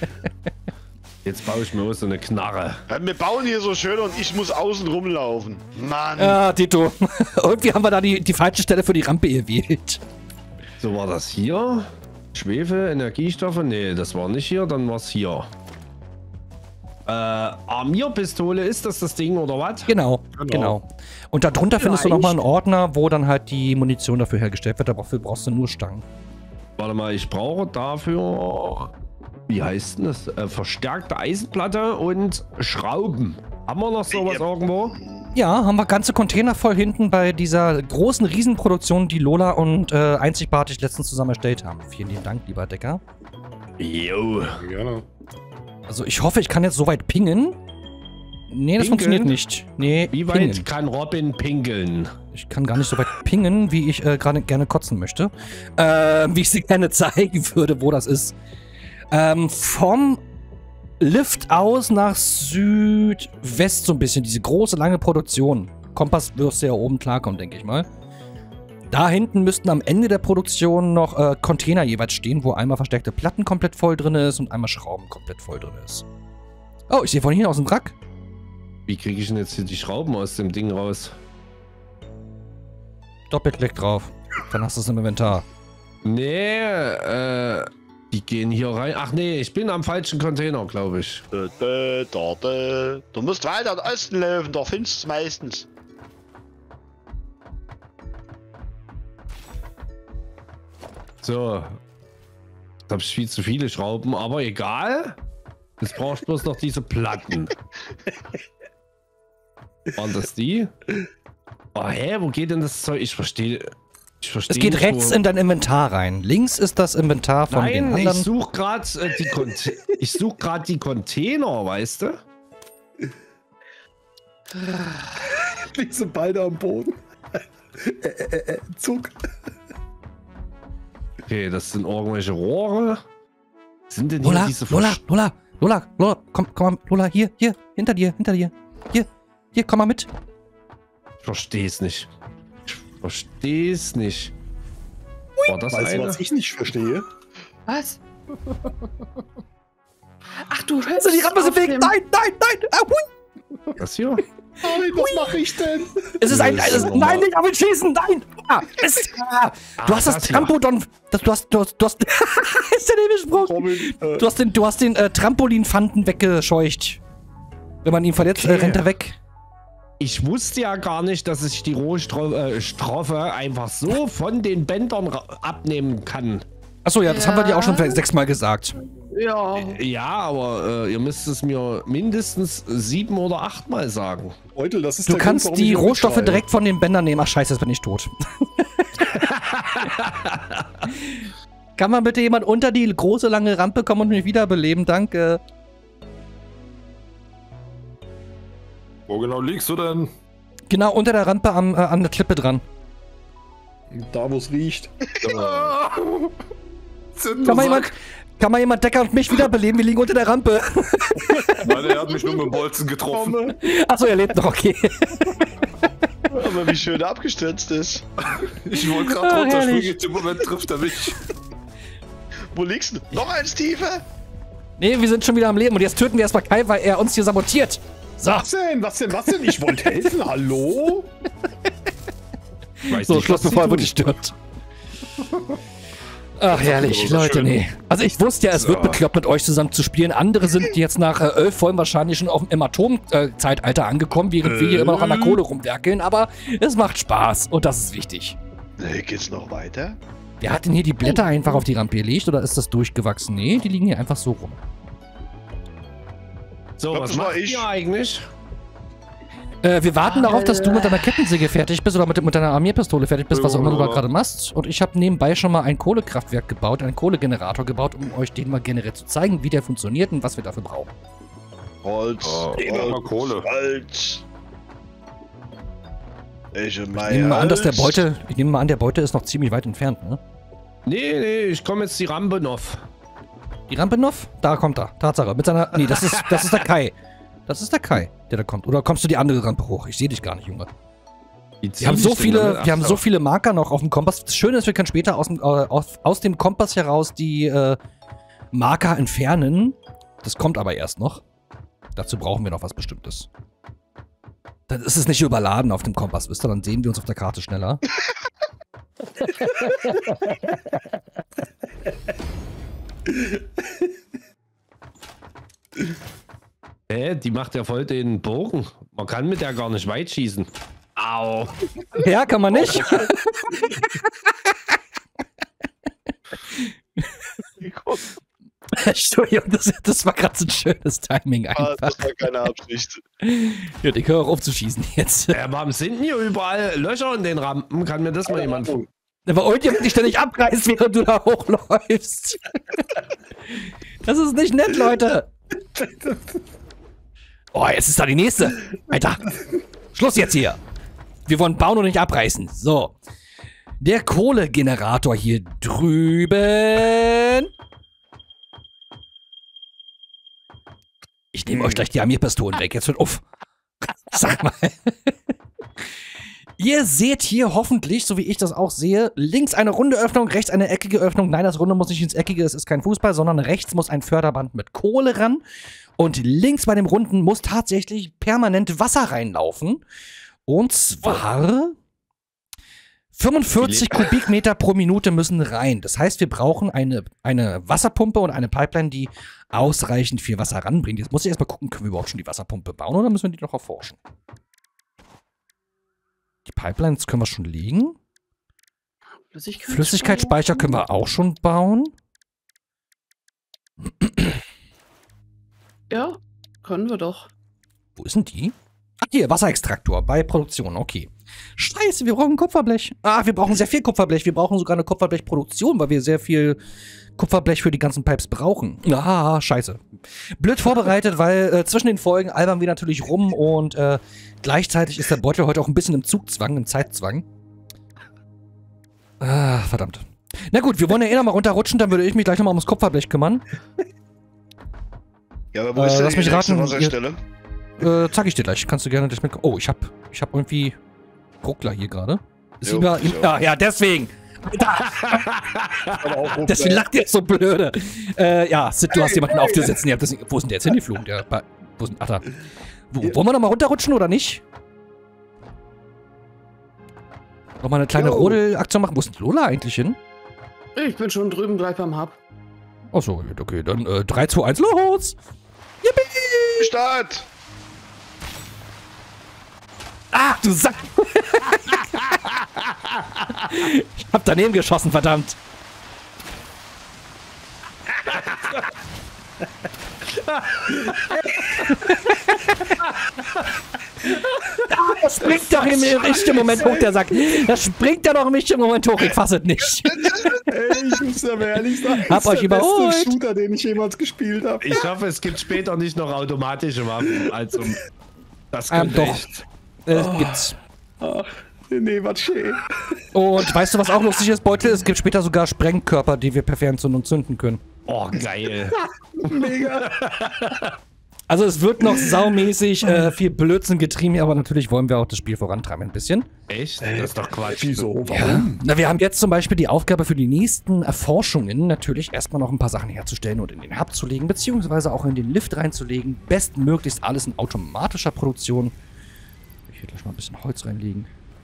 Jetzt baue ich mir auch so eine Knarre. Wir bauen hier so schön und ich muss außen rumlaufen. Mann. Ja, Tito. Irgendwie haben wir da die, die falsche Stelle für die Rampe gewählt. So war das hier. Schwefel, Energiestoffe. Nee, das war nicht hier, dann war es hier. Äh, Armierpistole, ist das das Ding oder was? Genau, genau. Und darunter findest du nochmal einen Ordner, wo dann halt die Munition dafür hergestellt wird. Dafür brauchst du nur Stangen. Warte mal, ich brauche dafür. Wie heißt denn das? Äh, verstärkte Eisenplatte und Schrauben. Haben wir noch sowas Ja. irgendwo? Ja, haben wir ganze Container voll hinten bei dieser großen Riesenproduktion, die Lola und äh, Einzigbartig letztens zusammen erstellt haben. Vielen lieben Dank, lieber Decker. Jo. Gerne. Also ich hoffe, ich kann jetzt soweit pingen. Nee, das Pinkeln? funktioniert nicht. Nee, Wie weit pingen. kann Robin pinkeln? Ich kann gar nicht so weit pingen, wie ich äh, gerade gerne kotzen möchte. Ähm, wie ich sie gerne zeigen würde, wo das ist. Ähm, vom Lift aus nach Südwest so ein bisschen. Diese große, lange Produktion. Kompass wirst du ja oben klarkommen, denke ich mal. Da hinten müssten am Ende der Produktion noch äh, Container jeweils stehen, wo einmal verstärkte Platten komplett voll drin ist und einmal Schrauben komplett voll drin ist. Oh, ich sehe von hier aus einen Wrack. Wie kriege ich denn jetzt hier die Schrauben aus dem Ding raus? Doppelklick drauf. Dann hast du es im Inventar. Nee, äh, die gehen hier rein. Ach nee, ich bin am falschen Container, glaube ich. Du musst weiter in den Osten laufen, da findest du meistens. So. Jetzt habe ich viel zu viele Schrauben, aber egal. Jetzt brauchst du bloß noch diese Platten. Waren das die? Oh, hä, wo geht denn das Zeug? Ich verstehe. Ich verstehe Es geht rechts in dein Inventar rein. Links ist das Inventar von den Nein, ich anderen. suche gerade äh, die, ich such grad die Container, weißt du? Liegen sie beide am Boden. äh, äh, äh, Zuck. Okay, das sind irgendwelche Rohre. Sind denn Lola, hier diese Lola, Lola, Lola, Lola, komm, komm mal, Lola, hier, hier, hinter dir, hinter dir. Hier, hier, komm mal mit. Ich versteh's nicht. Versteh's nicht. War das Weißt du, eine? was ich nicht verstehe? Was? Ach du hörst Also die Rampe ist auf Weg. Nein, nein, nein. Ah, hui. Das hier? Nein, was mache ich denn? Es ist ein, es ist nein, nicht auf ihn schießen, nein. Ah, es, ah, du Ah, hast das das hier. Trampolin, das, du hast, du hast, du hast, ist der neben Sprung? Robin, äh, Du hast den, du hast den äh, Trampolinfanten weggescheucht. Wenn man ihn verletzt, äh, Okay. rennt er weg. Ich wusste ja gar nicht, dass ich die Rohstoffe äh, einfach so von den Bändern abnehmen kann. Achso, ja, das haben wir dir auch schon Ja. sechsmal gesagt. Ja. Ja, aber äh, ihr müsst es mir mindestens sieben oder achtmal sagen. Beutel, das ist Du der kannst Grund, die Rohstoffe direkt von den Bändern nehmen. Ach scheiße, jetzt bin ich tot. Kann man bitte jemand unter die große lange Rampe kommen und mich wiederbeleben? Danke. Wo genau liegst du denn? Genau, unter der Rampe am, äh, an der Klippe dran. Da, wo es riecht. Sind Kann mal, jemand, kann mal jemand Decker und mich wiederbeleben? Wir liegen unter der Rampe. Nein, er hat mich nur mit dem Bolzen getroffen. Achso, er lebt noch, okay. Aber wie schön er abgestürzt ist. Ich wollte gerade runterspringen, herrlich. im Moment trifft er mich. Wo liegst du? Noch eins tiefer? Nee, wir sind schon wieder am Leben und jetzt töten wir erstmal Kai, weil er uns hier sabotiert. So, Was denn? Was denn? Was denn? Ich wollte helfen. Hallo? Weiß so nicht, sie bevor er wirklich stirbt. Ach, herrlich, so Leute, schön. nee. Also ich wusste ja, es wird So. bekloppt, mit euch zusammen zu spielen. Andere sind jetzt nach äh, elf Folgen wahrscheinlich schon auf, im Atomzeitalter angekommen, während wir hier immer noch an der Kohle rumwerkeln. Aber es macht Spaß und das ist wichtig. Nee, geht's noch weiter? Wer hat denn hier die Blätter einfach auf die Rampe gelegt oder ist das durchgewachsen? Nee, die liegen hier einfach so rum. So, glaub, was das war macht ich. ihr eigentlich? Äh, wir warten darauf, dass du mit deiner Kettensäge fertig bist oder mit, mit deiner Armierpistole fertig bist, was auch immer du da gerade machst. Und ich habe nebenbei schon mal ein Kohlekraftwerk gebaut, einen Kohlegenerator gebaut, um euch den mal generell zu zeigen, wie der funktioniert und was wir dafür brauchen. Holz, Oh, Holz, oh, mal Kohle. Holz. Ich Ich nehme mal an, dass der. Beute, ich nehme mal an, der Beute ist noch ziemlich weit entfernt, ne? Nee, nee, ich komme jetzt die Rampe noch. Die Rampenov? Da kommt er. Tatsache. Mit seiner. Nee, das ist, das ist der Kai. Das ist der Kai, der da kommt. Oder kommst du die andere Rampe hoch? Ich sehe dich gar nicht, Junge. Wir haben so viele, wir haben so viele Marker noch auf dem Kompass. Das Schöne ist, wir können später aus dem, äh, aus, aus dem Kompass heraus die äh, Marker entfernen. Das kommt aber erst noch. Dazu brauchen wir noch was Bestimmtes. Dann ist es nicht überladen auf dem Kompass, wisst ihr? Dann sehen wir uns auf der Karte schneller. Hä, die macht ja voll den Bogen. Man kann mit der gar nicht weit schießen. Au. Ja, kann man nicht. Entschuldigung, das, das war gerade so ein schönes Timing Ah, einfach. Das war keine Absicht. Ja, ich höre auf zu schießen jetzt. Ja, warum sind denn hier überall Löcher in den Rampen? Kann mir das mal jemand... Aber irgendjemand dich ständig abreißt, während du da hochläufst. Das ist nicht nett, Leute. Oh, jetzt ist da die nächste. Alter. Schluss jetzt hier. Wir wollen bauen und nicht abreißen. So. Der Kohlegenerator hier drüben. Ich nehme euch gleich die Armierpistolen weg. Jetzt hört auf. Sag mal. Ihr seht hier hoffentlich, so wie ich das auch sehe, links eine runde Öffnung, rechts eine eckige Öffnung. Nein, das Runde muss nicht ins Eckige, es ist kein Fußball, sondern rechts muss ein Förderband mit Kohle ran. Und links bei dem Runden muss tatsächlich permanent Wasser reinlaufen. Und zwar 45 Kubikmeter pro Minute müssen rein. Das heißt, wir brauchen eine, eine Wasserpumpe und eine Pipeline, die ausreichend viel Wasser ranbringt. Jetzt muss ich erstmal gucken, können wir überhaupt schon die Wasserpumpe bauen oder müssen wir die noch erforschen? Die Pipelines können wir schon legen. Flüssigkeit Flüssigkeitsspeicher können wir auch schon bauen. Ja, können wir doch. Wo ist denn die? Ach, hier, Wasserextraktor bei Produktion, okay. Scheiße, wir brauchen Kupferblech. Ah, wir brauchen sehr viel Kupferblech. Wir brauchen sogar eine Kupferblechproduktion, weil wir sehr viel Kupferblech für die ganzen Pipes brauchen. Ah, scheiße. Blöd vorbereitet, weil äh, zwischen den Folgen albern wir natürlich rum und äh, gleichzeitig ist der Beutel heute auch ein bisschen im Zugzwang, im Zeitzwang. Ah, verdammt. Na gut, wir wollen ja eh nochmal runterrutschen, dann würde ich mich gleich nochmal ums Kupferblech kümmern. Ja, aber wo Äh, ist denn lass mich raten, Wasserstelle? Äh, zeig ich dir gleich. Kannst du gerne gleich mit. Oh, ich hab, ich hab irgendwie Ruckler hier gerade. Auch. ja, ja, deswegen. Deswegen lacht ihr so blöde. Äh, ja, Sid, du hast jemanden auf dir sitzen. Ihr habt das, wo ist denn der jetzt hingeflogen? Der, bei- wo ist denn, ach da. Wo, wollen wir nochmal runterrutschen oder nicht? Nochmal eine kleine. Rodelaktion machen. Wo ist denn Lola eigentlich hin? Ich bin schon drüben gleich beim Hub. Achso, okay, dann äh, 3, 2, 1, los! Start! Ah, du Sack! ich hab daneben geschossen, verdammt! Das springt doch im richtigen Moment hoch, der Sack. Das springt ja doch im richtigen Moment hoch. Ich fasse es nicht. Ey, ich muss aber ehrlich sagen, Hab das euch ist der überholt. beste Shooter, den ich jemals gespielt habe. Ich hoffe, es gibt später nicht noch automatische Waffen. Also, das Ähm, könnte doch. echt. Äh, gibt's. Nee, was schön. Und weißt du, was auch lustig ist, Beutel? Es gibt später sogar Sprengkörper, die wir per Fernzündung zünden können. Oh, geil. Mega. Also es wird noch saumäßig äh, viel Blödsinn getrieben, aber natürlich wollen wir auch das Spiel vorantreiben ein bisschen. Echt? Das ist doch Quatsch. Wieso? Warum? Na, wir haben jetzt zum Beispiel die Aufgabe für die nächsten Erforschungen natürlich erstmal noch ein paar Sachen herzustellen und in den Hub zu legen, beziehungsweise auch in den Lift reinzulegen. Bestmöglichst alles in automatischer Produktion. Ich will gleich mal ein bisschen Holz reinlegen.